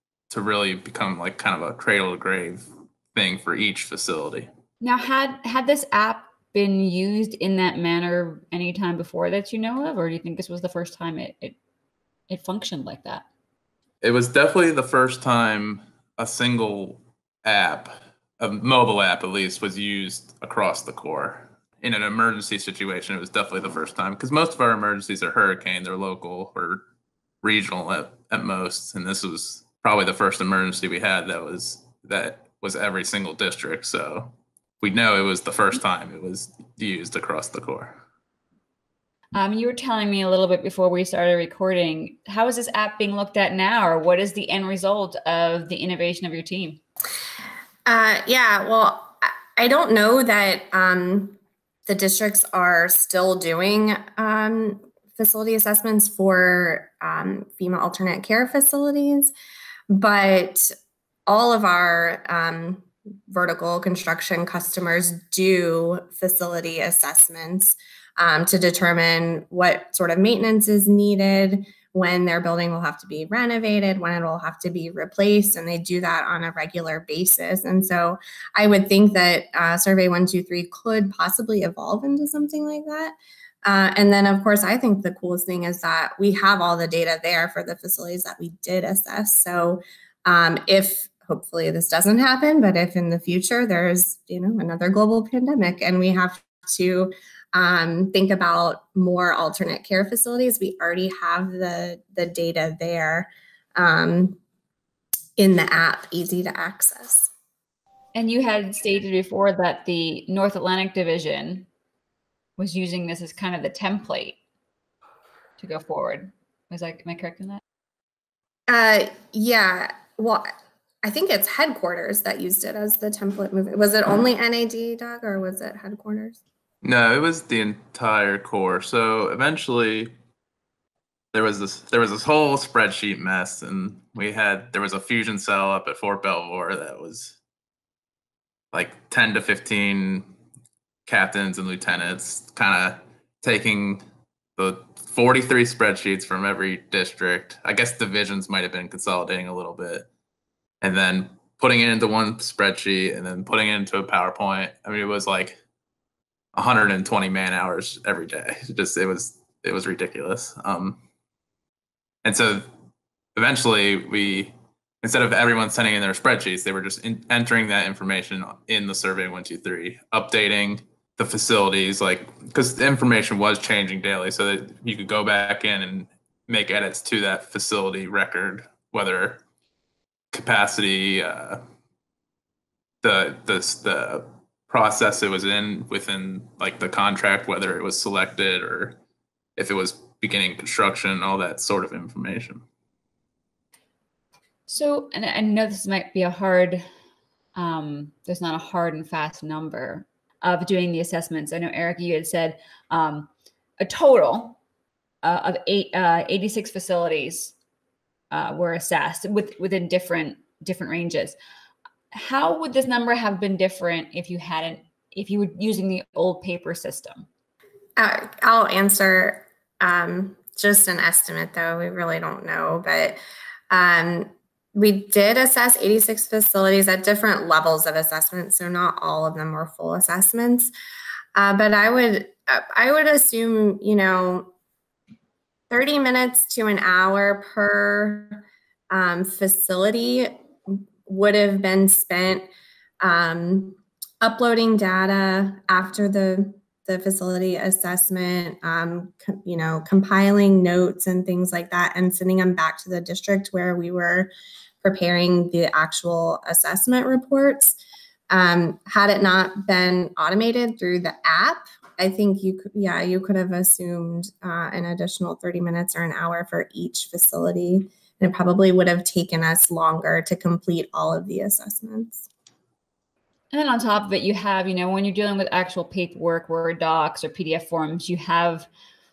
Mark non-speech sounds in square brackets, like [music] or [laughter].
to really become like kind of a cradle to grave thing for each facility. Now, had had this app been used in that manner any time before that you know of, or do you think this was the first time it it, it functioned like that? It was definitely the first time a single app, a mobile app at least, was used across the Corps. In an emergency situation, it was definitely the first time because most of our emergencies are hurricane, they're local or regional at, at most. And this was probably the first emergency we had that was that was every single district. So we know it was the first time it was used across the Corps. Um, you were telling me a little bit before we started recording. How is this app being looked at now, or what is the end result of the innovation of your team? Uh, yeah, well, I don't know that um, the districts are still doing um, facility assessments for um, FEMA alternate care facilities but all of our um, vertical construction customers do facility assessments um, to determine what sort of maintenance is needed, when their building will have to be renovated, when it will have to be replaced, and they do that on a regular basis. And so I would think that uh, Survey 123 could possibly evolve into something like that. Uh, and then, of course, I think the coolest thing is that we have all the data there for the facilities that we did assess. So um, if hopefully this doesn't happen, but if in the future there's you know another global pandemic and we have to um, think about more alternate care facilities, we already have the the data there um, in the app, easy to access. And you had stated before that the North Atlantic Division was using this as kind of the template to go forward. Was I am I correct in that? Uh, yeah. Well, I think it's headquarters that used it as the template movement. Was it only NAD, Doug, or was it headquarters? No, it was the entire Corps. So eventually there was this there was this whole spreadsheet mess and we had there was a fusion cell up at Fort Belvoir that was like 10 to 15 captains and lieutenants kind of taking the 43 spreadsheets from every district. I guess divisions might have been consolidating a little bit and then putting it into one spreadsheet and then putting it into a PowerPoint. I mean, it was like 120 man hours every day. [laughs] It just it was it was ridiculous. Um, and so eventually we instead of everyone sending in their spreadsheets, they were just in, entering that information in the survey one two three, updating the facilities like because the information was changing daily, so that you could go back in and make edits to that facility record, whether capacity, uh, the the the process it was in within like the contract, whether it was selected or if it was beginning construction, all that sort of information. So, and I know this might be a hard, um, there's not a hard and fast number of doing the assessments. I know, Eric, you had said um, a total uh, of eight, uh, 86 facilities uh, were assessed with, within different different ranges. How would this number have been different if you hadn't if you were using the old paper system? Uh, i'll answer um, just an estimate though. We really don't know but um, we did assess 86 facilities at different levels of assessment so not all of them were full assessments. Uh, but i would i would assume you know 30 minutes to an hour per um, facility would have been spent um, uploading data after the the facility assessment, um, you know, compiling notes and things like that, and sending them back to the district where we were preparing the actual assessment reports. Um, had it not been automated through the app, I think you could, yeah, you could have assumed uh, an additional 30 minutes or an hour for each facility and it probably would have taken us longer to complete all of the assessments. And then on top of it, you have, you know, when you're dealing with actual paperwork, Word docs or PDF forms, you have